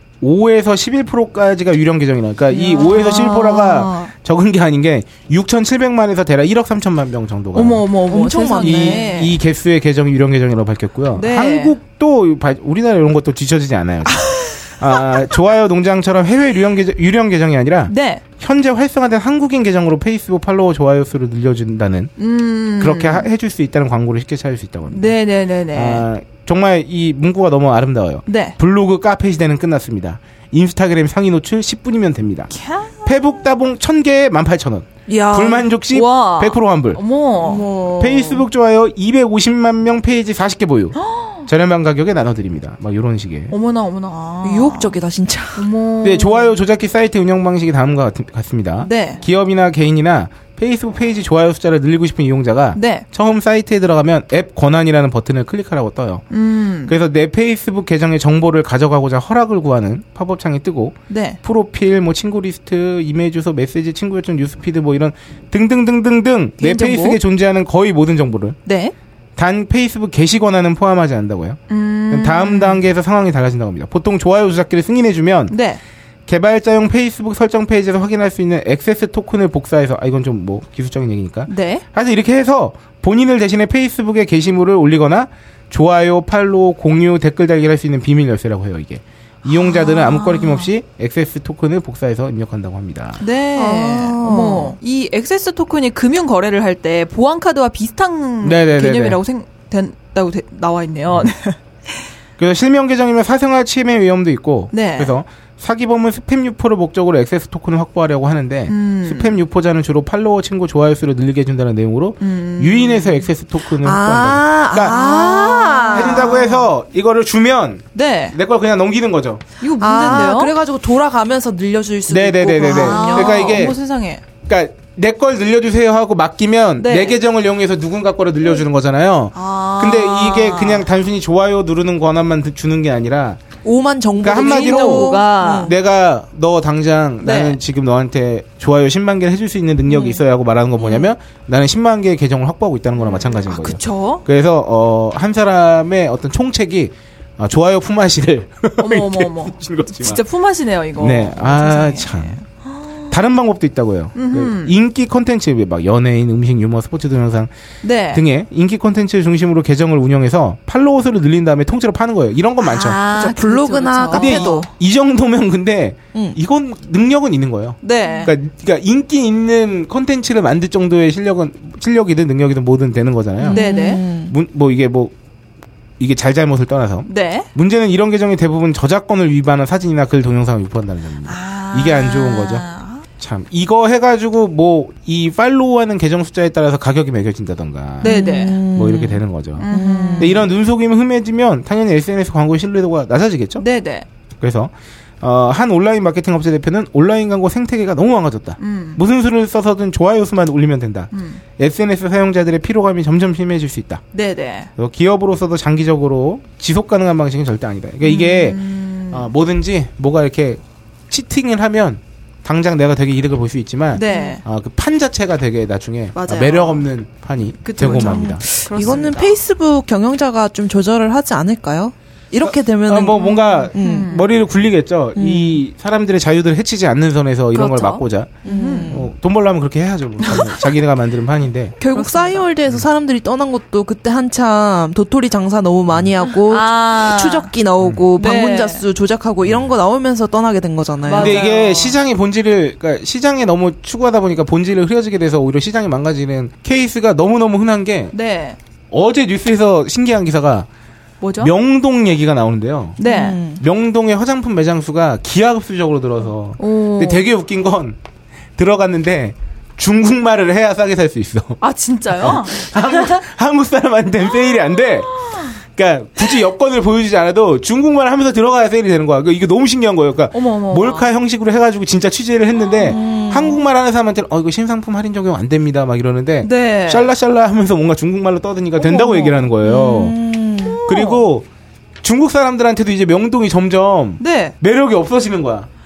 5에서 11%까지가 유령 계정이라. 그러니까 이 5에서 11%가 적은 게 아닌 게 6,700만에서 대략 1억 3천만 명 정도가 어머 어머 어머 엄청 세상에. 이, 이 개수의 계정이 유령 계정이라고 밝혔고요. 네. 한국도 바- 우리나라 이런 것도 뒤처지지 않아요. 아, 좋아요 농장처럼 해외 유령 계정, 유령 계정이 아니라 네. 현재 활성화된 한국인 계정으로 페이스북 팔로워 좋아요 수를 늘려준다는 음. 그렇게 하- 해줄 수 있다는 광고를 쉽게 찾을 수 있다고 합니다. 네, 네, 네, 네. 아, 정말 이 문구가 너무 아름다워요. 네. 블로그 카페 시대는 끝났습니다. 인스타그램 상위 노출 10분이면 됩니다. 페북 따봉 1000개에 18,000원. 네. 아. 야. 불만족 시 와. 100% 환불. 어머. 페이스북 좋아요 250만 명 페이지 40개 보유. 저렴한 가격에 나눠드립니다. 막 이런 식의. 어머나 어머나. 유혹적이다 진짜. 어머. 네, 좋아요 조작기 사이트 운영 방식이 다음과 같, 같습니다. 네. 기업이나 개인이나 페이스북 페이지 좋아요 숫자를 늘리고 싶은 이용자가 네. 처음 사이트에 들어가면 앱 권한이라는 버튼을 클릭하라고 떠요. 음. 그래서 내 페이스북 계정의 정보를 가져가고자 허락을 구하는 팝업창이 뜨고 네. 프로필, 뭐 친구 리스트, 이메일 주소, 메시지, 친구 요청, 뉴스피드 뭐 이런 등등등등등 내 개인 정보? 페이스북에 존재하는 거의 모든 정보를 네. 단 페이스북 게시 권한은 포함하지 않는다고요. 음. 다음 단계에서 상황이 달라진다고 합니다. 보통 좋아요 조작기를 승인해주면 네. 개발자용 페이스북 설정 페이지에서 확인할 수 있는 액세스 토큰을 복사해서 아 이건 좀 뭐 기술적인 얘기니까 네. 하여튼 이렇게 해서 본인을 대신해 페이스북에 게시물을 올리거나 좋아요, 팔로우, 공유, 댓글 달기를 할 수 있는 비밀 열쇠라고 해요, 이게. 이용자들은 아무 거리낌 없이 액세스 토큰을 복사해서 입력한다고 합니다. 네. 어머. 이 액세스 토큰이 금융 거래를 할 때 보안 카드와 비슷한 네네네네. 개념이라고 생 된다고 돼- 나와 있네요. 그래서 실명 계정이면 사생활 침해 위험도 있고 네. 그래서 사기범은 스팸 유포를 목적으로 액세스 토큰을 확보하려고 하는데 음. 스팸 유포자는 주로 팔로워 친구 좋아요 수를 늘리게 해준다는 내용으로 음. 유인해서 액세스 아, 토큰을 확보한다. 그러니까 해준다고 해서 이거를 주면 네. 내 걸 그냥 넘기는 거죠. 이거 문제인데요. 아, 아, 그래가지고 돌아가면서 늘려줄 수도 네네네네네. 있고. 아. 뭐, 그렇군요. 그러니까 이게 어머 세상에. 그러니까 내 걸 늘려주세요 하고 맡기면 네. 내 계정을 이용해서 누군가 거를 늘려주는 거잖아요. 아. 근데 이게 그냥 단순히 좋아요 누르는 권한만 드- 주는 게 아니라 오만 정보. 그러니까 한마디로 정보가 내가 너 당장 음. 네. 음. 나는 지금 너한테 좋아요 10만 개를 해줄 수 있는 능력이 있어야 하고 말하는 건 뭐냐면 나는 10만 개의 계정을 확보하고 있다는 거랑 마찬가지인 거예요. 아, 그쵸? 그래서 어, 한 사람의 어떤 총책이 아, 좋아요 품앗이를 어머 어머 어머. 즐겁지만. 진짜 품앗이네요 이거. 네, 아 세상에. 예. 참. 다른 방법도 있다고 해요. 그 인기 콘텐츠, 막 연예인, 음식, 유머, 스포츠 동영상 네. 등의 인기 콘텐츠 중심으로 계정을 운영해서 팔로워 수를 늘린 다음에 통째로 파는 거예요. 이런 건 많죠. 아, 그렇죠. 블로그나 그렇죠, 근데 그렇죠. 카페도. 이, 이 정도면 근데 음. 이건 능력은 있는 거예요. 네. 그러니까, 그러니까 인기 있는 콘텐츠를 만들 정도의 실력은 실력이든 능력이든 뭐든 되는 거잖아요. 네네. 문- 뭐 이게 뭐 이게 잘잘못을 떠나서 네. 문제는 이런 계정이 대부분 저작권을 위반한 사진이나 글 동영상을 유포한다는 점입니다. 아. 이게 안 좋은 거죠. 참 이거 해가지고 뭐 이 팔로우하는 계정 숫자에 따라서 가격이 매겨진다던가 네네. 음. 뭐 이렇게 되는 거죠. 근데 이런 눈속임이 흠해지면 당연히 SNS 광고 신뢰도가 낮아지겠죠. 네네. 그래서 어, 한 온라인 마케팅 업체 대표는 온라인 광고 생태계가 너무 망가졌다. 음. 무슨 수를 써서든 좋아요 수만 올리면 된다. SNS 사용자들의 피로감이 점점 심해질 수 있다. 네네. 그래서 기업으로서도 장기적으로 지속 가능한 방식은 절대 아니다. 그러니까 이게 음. 어, 뭐든지 뭐가 이렇게 치팅을 하면 당장 내가 되게 이득을 볼 수 있지만 네. 그 판 자체가 되게 나중에 맞아요. 매력 없는 판이 그쵸, 되고 그쵸. 맙니다. 그렇습니다. 이거는 페이스북 경영자가 좀 조절을 하지 않을까요? 이렇게 되면 어, 뭐 뭔가 음. 머리를 굴리겠죠. 이 사람들의 자유들을 해치지 않는 선에서 이런 걸 그렇죠. 막고자 음. 어, 돈 벌려면 그렇게 해야죠. 뭐. 자기네가 만드는 판인데 결국 싸이월드에서 사람들이 떠난 것도 그때 한참 도토리 장사 너무 많이 하고 아. 추적기 나오고 네. 방문자 수 조작하고 이런 거 나오면서 떠나게 된 거잖아요. 근데 이게 시장의 본질을 그러니까 시장에 너무 추구하다 보니까 본질을 흐려지게 돼서 오히려 시장이 망가지는 케이스가 너무너무 흔한 게 네. 어제 뉴스에서 신기한 기사가 뭐죠? 명동 얘기가 나오는데요. 네. 명동의 화장품 매장 수가 기하급수적으로 늘어서 오. 근데 되게 웃긴 건 들어갔는데 중국말을 해야 싸게 살 수 있어. 아 진짜요? 한국, 한국 사람한테는 세일이 안 돼. 그러니까 굳이 여권을 보여주지 않아도 중국말 하면서 들어가야 세일이 되는 거야. 그 이거 너무 신기한 거예요. 그러니까 어머, 아, 음. 어머, 어머. 몰카 형식으로 해가지고 진짜 취재를 했는데 한국말 하는 사람한테는 어 이거 신상품 할인 적용 안 됩니다 막 이러는데 네. 샬라샬라 하면서 뭔가 중국말로 떠드니까 된다고 얘기를 하는 거예요. 음. 음. 그리고 중국 사람들한테도 이제 명동이 점점 네. 매력이 없어지는 거야.